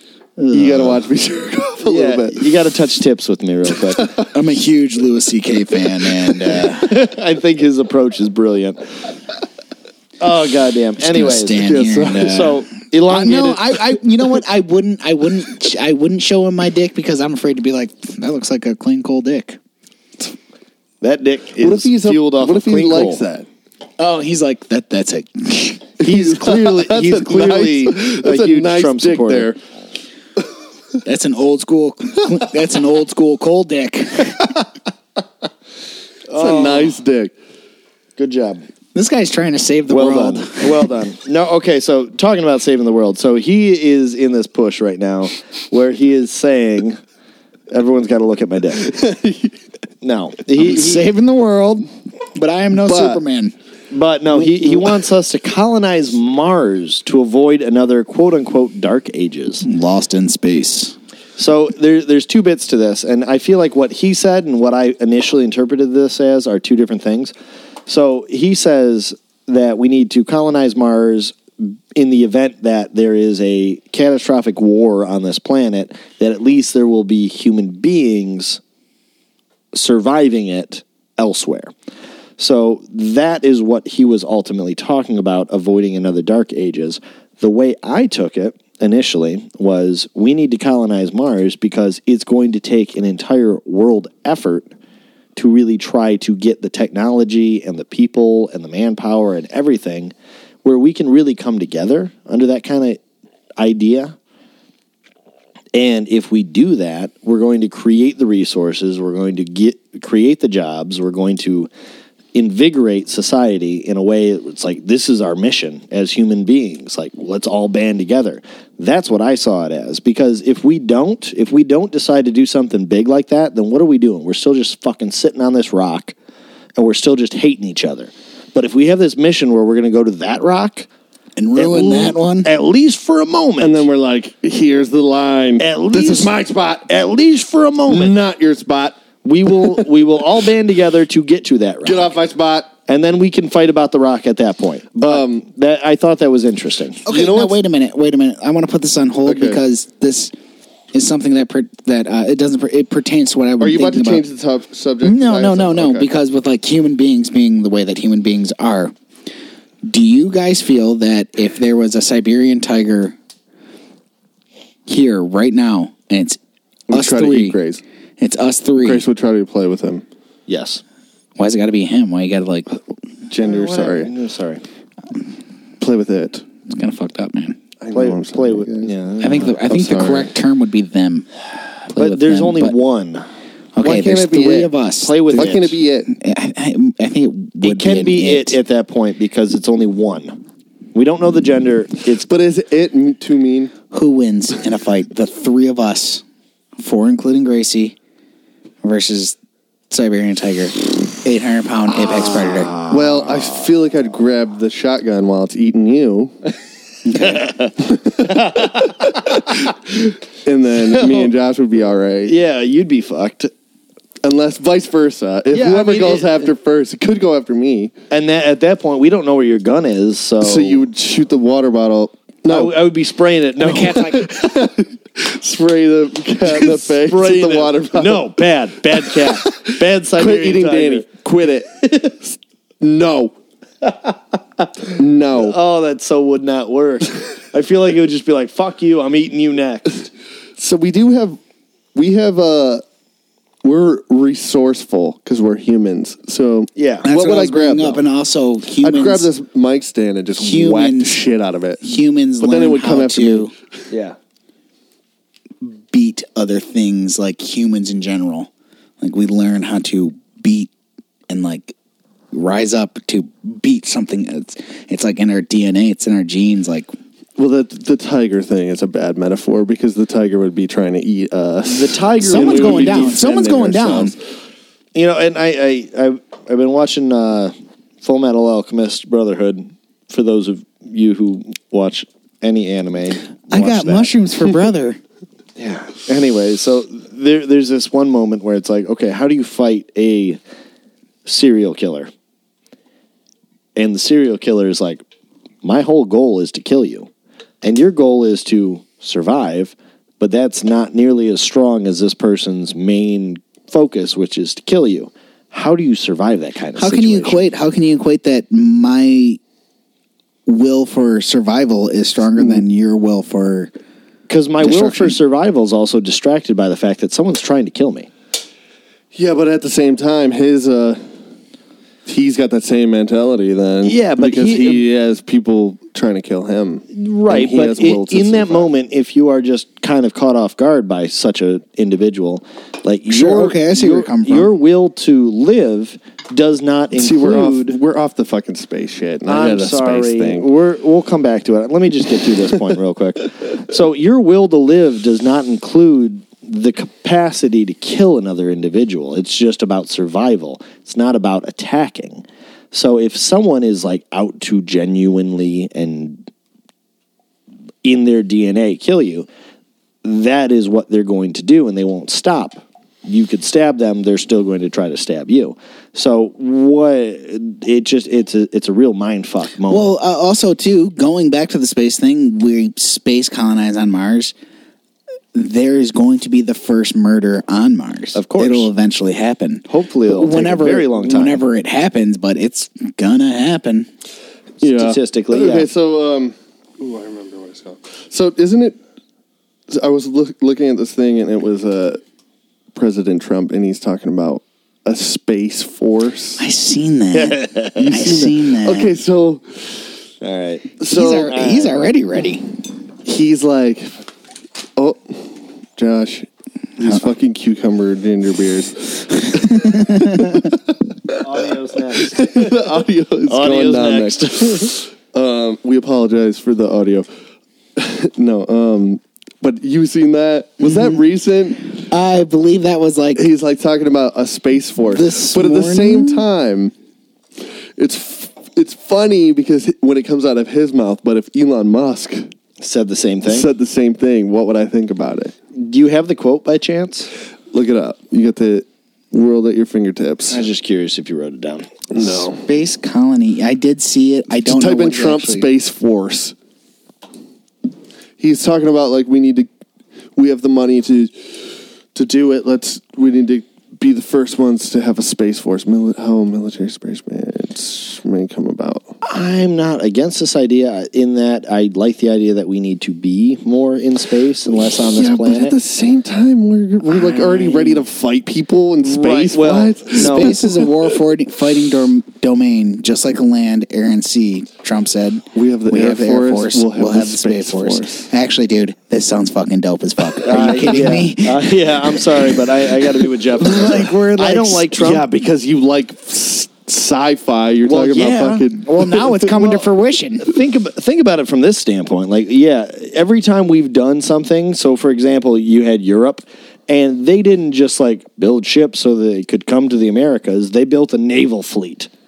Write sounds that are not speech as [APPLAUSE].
you got to watch me [LAUGHS] jerk off a yeah, little bit. You got to touch tips with me [LAUGHS] real quick. I'm a huge Louis C.K. fan, and uh, I think his approach is brilliant. [LAUGHS] Oh goddamn! anyway, Anyways, stand yeah, here. so- and, uh, so uh, elongated. no, [LAUGHS] I, I, you know what? I wouldn't, I wouldn't, I wouldn't show him my dick because I'm afraid to be like, that looks like a clean, cold dick. that dick is what if he's a- fueled off. What a if he clean likes coal. that? Oh, he's like, that, that's it. [LAUGHS] He's clearly That's he's a clearly nice, [LAUGHS] a that's a huge nice Trump dick supporter. there. That's an old school, that's an old school cold dick. That's Oh. a nice dick. Good job. This guy's trying to save the Well world. done. Well done. No, okay. So talking about saving the world. So he is in this push right now, where he is saying, "Everyone's got to look at my dick." No, he, he- Saving the world, but I am no But- Superman. But no, he, he wants us to colonize Mars to avoid another quote unquote dark ages. Lost in space. So there, there's two bits to this, and I feel like what he said and what I initially interpreted this as are two different things. So he says that we need to colonize Mars in the event that there is a catastrophic war on this planet, that at least there will be human beings surviving it elsewhere. So that is what he was ultimately talking about, avoiding another Dark Ages. The way I took it initially was we need to colonize Mars because it's going to take an entire world effort to really try to get the technology and the people and the manpower and everything where we can really come together under that kind of idea And if we do that, we're going to create the resources, we're going to get create the jobs, we're going to invigorate society in a way it's like this is our mission as human beings like let's all band together that's what i saw it as because if we don't if we don't decide to do something big like that then what are we doing we're still just fucking sitting on this rock and we're still just hating each other but if we have this mission where we're going to go to that rock and ruin at- that one. at least for a moment And then we're like, here's the line. At this least- is my spot. at least for a moment Not your spot. we will we will all band together to get to that rock Get off my spot. and then we can fight about the rock at that point um that i thought that was interesting Okay, You know now what's- wait a minute, wait a minute. I want to put this on hold Okay. because this is something that per, that uh, it doesn't per, it pertains to what I was Are you about to thinking change the top subject? No, I no, have no, some- no. okay. Because with like human beings being the way that human beings are, do you guys feel that if there was a Siberian tiger here right now and it's We us try to three, eat Grace. it's us three. Grace would try to play with him. yes Why's it got to be him? Why you got to like? It's Gender, sorry. No, sorry Play with it. kind of fucked up, man. I play, know I'm play sorry, with guys. yeah I think the I think the sorry. correct term would be them. Play but with there's them, only but- one Okay, can't there's it be three it? of us. play with Why it. can't it be it? I, I, I think it would it can be, be an it. at that point because it's only one we don't know the gender it's But is it m- too mean? Who wins in a fight? The three of us, four including Gracie, versus Siberian Tiger, eight hundred pound apex predator. well, I feel like I'd grab the shotgun while it's eating you. [LAUGHS] and then me and Josh would be all right. yeah you'd be fucked Unless vice versa. If Yeah, I whoever mean, goes it- after first could go after me. and that at that point we don't know where your gun is so So you would shoot the water bottle. Oh. I, No, would- I would be spraying it no Cat's like, spray [LAUGHS] the cat in the face spraying with the it. water bottle. no bad bad [LAUGHS] cat bad Siberian quit eating tiger. Danny. Quit it. no. no. [LAUGHS] [LAUGHS] oh that so would not work I feel like it would just be like fuck you I'm eating you next so we do have we have uh we're resourceful because we're humans. So Yeah. That's what would I, was grab? bringing up, though? and also humans. I'd grab this mic stand and just whack the Humans- shit out of it. Humans, But learn then it would come how after to me. yeah beat other things, like humans in general. Like we learn how to beat and like rise up to beat something. It's it's like in our DNA. It's in our genes. Like Well, the the tiger thing is a bad metaphor because the tiger would be trying to eat uh, us. the tiger someone's we would going be down. Someone's defending going down. ourselves. You know, and I, I, I I've been watching uh, Full Metal Alchemist Brotherhood. For those of you who watch any anime, I watch got that. mushrooms for [LAUGHS] brother. Yeah. Anyway, so there, there's this one moment where it's like, okay, how do you fight a serial killer? And the serial killer is like, my whole goal is to kill you, and your goal is to survive, but that's not nearly as strong as this person's main focus, which is to kill you. How do you survive that kind of? How can you situation? equate? How can you equate that my will for survival is stronger Hmm. than your will for? Because my will for Destruction. survival is also distracted by the fact that someone's trying to kill me. Yeah, but at the same time, his uh, he's got that same mentality then. Yeah, but because he- he, has people trying to kill him. right And he but has i- will to in that survive. moment if you are just kind of caught off guard by such a individual like Sure, your, okay, I see where your, you're coming from. your will to live does not include See, we're off. We're off the fucking space shit. and I I'm had a sorry. Space thing. We're, we'll come back to it. Let me just get through this point [LAUGHS] real quick. So, your will to live does not include the capacity to kill another individual. It's just about survival. It's not about attacking. So, if someone is like out to genuinely and in their DNA kill you, that is what they're going to do and they won't stop. You could stab them, they're still going to try to stab you. So what it just it's a it's a real mind fuck moment. Well, uh, also too, going back to the space thing, we space colonize on Mars. There is going to be the first murder on Mars. Of course. it'll eventually happen. Hopefully it'll take a very long time. Whenever it happens, but it's gonna happen. Yeah. statistically, yeah. Okay, so um, ooh, I remember what it's called. So isn't it? so I was look, looking at this thing, and it was uh, President Trump, and he's talking about a space force. I seen [LAUGHS] that. I seen that. Okay, so all right. so uh, uh, he's, al- he's already ready. he's like, oh, Josh. These fucking cucumber ginger [LAUGHS] beers. [LAUGHS] Audio's next. the audio is going Audio's down next. [LAUGHS] um, we apologize for the audio. [LAUGHS] no, um, but you seen that? Was that recent? I believe that was like He's like talking about a space force, This but at the same morning? time, it's f- it's funny because when it comes out of his mouth, but if Elon Musk Said the same thing. said the same thing, what would I think about it? Do you have the quote by chance? Look it up. You got the world at your fingertips. I was just curious if you wrote it down. no. space colony. I did see it. I don't know type in what it Trump actually- Space Force. He's talking about like we need to, we have the money to, to do it. Let's we need to be the first ones to have a space force. Mil- how military space may- may come about. I'm not against this idea in that I like the idea that we need to be more in space and less on this yeah, planet. but at the same time, we're we're like already ready to fight people in space. well, What? no. Space is a war for fighting dorm, domain, just like land, air, and sea. Trump said, We have the Air Force, we'll have the Space Force. Actually, dude, this sounds fucking dope as fuck. Uh, Are you kidding yeah. me? Uh, yeah, I'm sorry, but I, I got to be with Jeff. Like, we're I like- don't like Trump. Yeah, because you like s- sci-fi. You're Well, talking yeah. about fucking. Well, [LAUGHS] now it's coming to fruition. think about think about it from this standpoint. Like, yeah, every time we've done something. So, for example, you had Europe, and they didn't just like build ships so they could come to the Americas. They built a naval fleet,